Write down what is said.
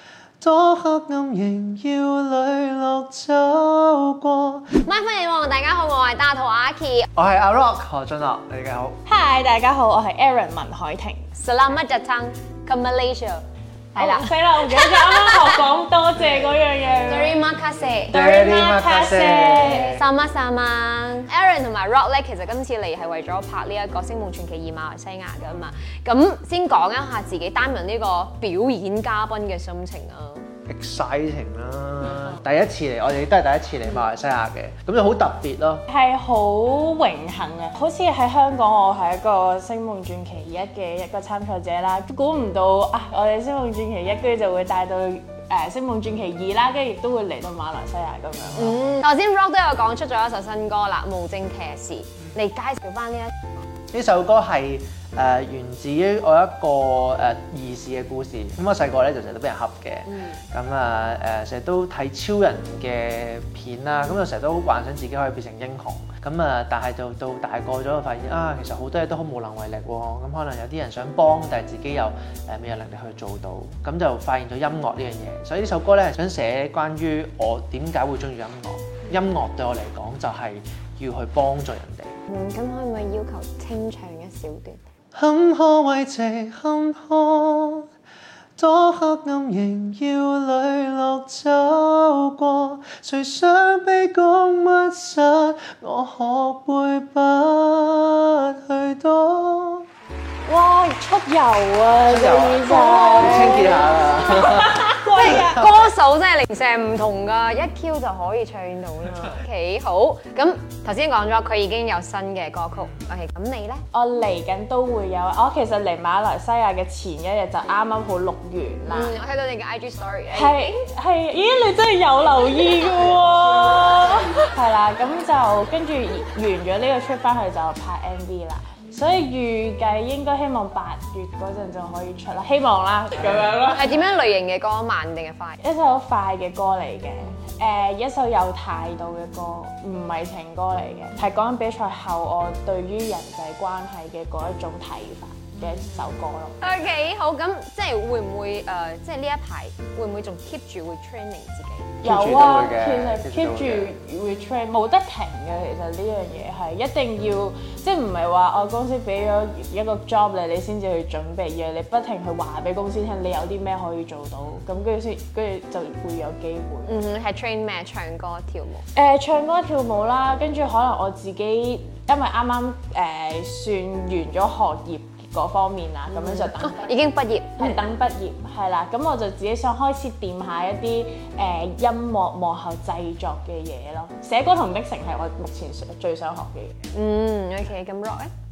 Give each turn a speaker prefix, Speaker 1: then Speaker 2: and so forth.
Speaker 1: 多黑暗仍要磊落走過。
Speaker 2: My 歡迎望，大家好，我係大肚阿 Key。
Speaker 1: 我係阿 Rock 何俊樂，你哋好。
Speaker 3: Hi，大家好，我係 Aaron 文海婷。
Speaker 2: Selamat datang ke Malaysia。係啦
Speaker 3: 哦死啦，我唔記得 咗啱啱學講多謝嗰
Speaker 2: ，Terima kasih。
Speaker 3: 樣嘢。Terima kasih
Speaker 2: Sama sama。Aaron 同埋 Rock 咧，其實今次嚟係為咗拍呢一個《星夢傳奇二》馬來西亞噶嘛。咁先講一下自己擔任呢個表演嘉賓嘅心情啊。
Speaker 1: Exciting 啦！第一次嚟，我哋都係第一次嚟馬來西亞嘅，咁就好特別咯。
Speaker 3: 係好榮幸啊！好似喺香港，我係一個《星夢傳奇一》嘅一個參賽者啦。估唔到啊！我哋《星夢傳奇一》跟住就會帶到誒《星夢傳奇二》啦，跟住亦都會嚟到馬來西亞咁樣咯。
Speaker 2: 頭先 Rock 都有講出咗一首新歌啦，《無證騎士》，嚟介紹翻呢一。
Speaker 1: 呢首歌係誒、呃源自於我一個誒、呃兒時嘅故事。咁我細個咧就成日都俾人恰嘅，咁啊誒成日都睇超人嘅片啦，咁就成日都幻想自己呃可以變成英雄。咁啊，但係就到大個咗，就發現啊，其實好多嘢都好無能為力喎。咁可能有啲人想幫，但係自己又誒未有能力去做到。咁就發現咗音樂呢樣嘢，所以呢首歌咧係想寫關於我點解會中意音樂。音樂對我嚟講就係要去幫助人哋。
Speaker 2: 嗯，咁可唔可以要求清唱一小段？
Speaker 1: 坎坷慰藉坎坷，多黑暗仍要磊落走過。誰想卑躬屈膝，我學會不去躲。
Speaker 3: 哇！出油啊！
Speaker 1: 出油啊
Speaker 3: 呢
Speaker 1: 清
Speaker 3: 個
Speaker 1: 潔下啦，
Speaker 3: 貴啊！
Speaker 2: 歌手真係零舍唔同噶，一 Q 就可以唱到啦，幾好。咁頭先講咗，佢已經有新嘅歌曲。OK，咁你呢？
Speaker 3: 我嚟緊都會有，我其實嚟馬來西亞嘅前一日就啱啱好錄完啦。
Speaker 2: 嗯，我睇到你嘅 IG story。
Speaker 3: 係係，咦！你真係有留意嘅喎，係啦，咁就跟住完咗呢個 trip 翻去就拍 MV 啦，所以預計應該希望八月嗰陣就可以出啦，希望啦，咁樣啦。
Speaker 2: 係點樣類型嘅歌？慢定係快？
Speaker 3: 一首快嘅歌嚟嘅，誒、一首有態度嘅歌，唔係情歌嚟嘅，係講緊比賽後我對於人際關係嘅嗰一種睇法嘅一首歌咯。
Speaker 2: OK，好。咁即係會唔會誒、呃即係呢一排會唔會仲 keep 住會 training 自己？
Speaker 3: 有
Speaker 1: keep 住都
Speaker 3: 啊，
Speaker 1: 會
Speaker 3: 其
Speaker 1: 嘅
Speaker 3: 實
Speaker 1: keep 住
Speaker 3: keep
Speaker 1: 都
Speaker 3: 住
Speaker 1: 會嘅
Speaker 3: retrain 冇得停嘅，其實呢樣嘢係一定要，即係唔係話我公司俾咗一個 job 你，你先至去準備嘢，你不停去話俾公司聽你有啲咩可以做到，咁跟住先，跟住就會有機會。
Speaker 2: 嗯哼，係 train 咩？唱歌、跳舞。
Speaker 3: 誒、唱歌跳舞啦，跟住可能我自己因為啱啱誒算完咗學業嗰方面啦，咁樣就等。
Speaker 2: 已經畢業。
Speaker 3: 係等畢業，係啦，咁我就自己想開始掂下一啲誒、音樂幕後製作嘅嘢咯。寫歌同 mixing 係我目前最想學嘅嘢。
Speaker 2: 嗯，OK，咁 rock 咧？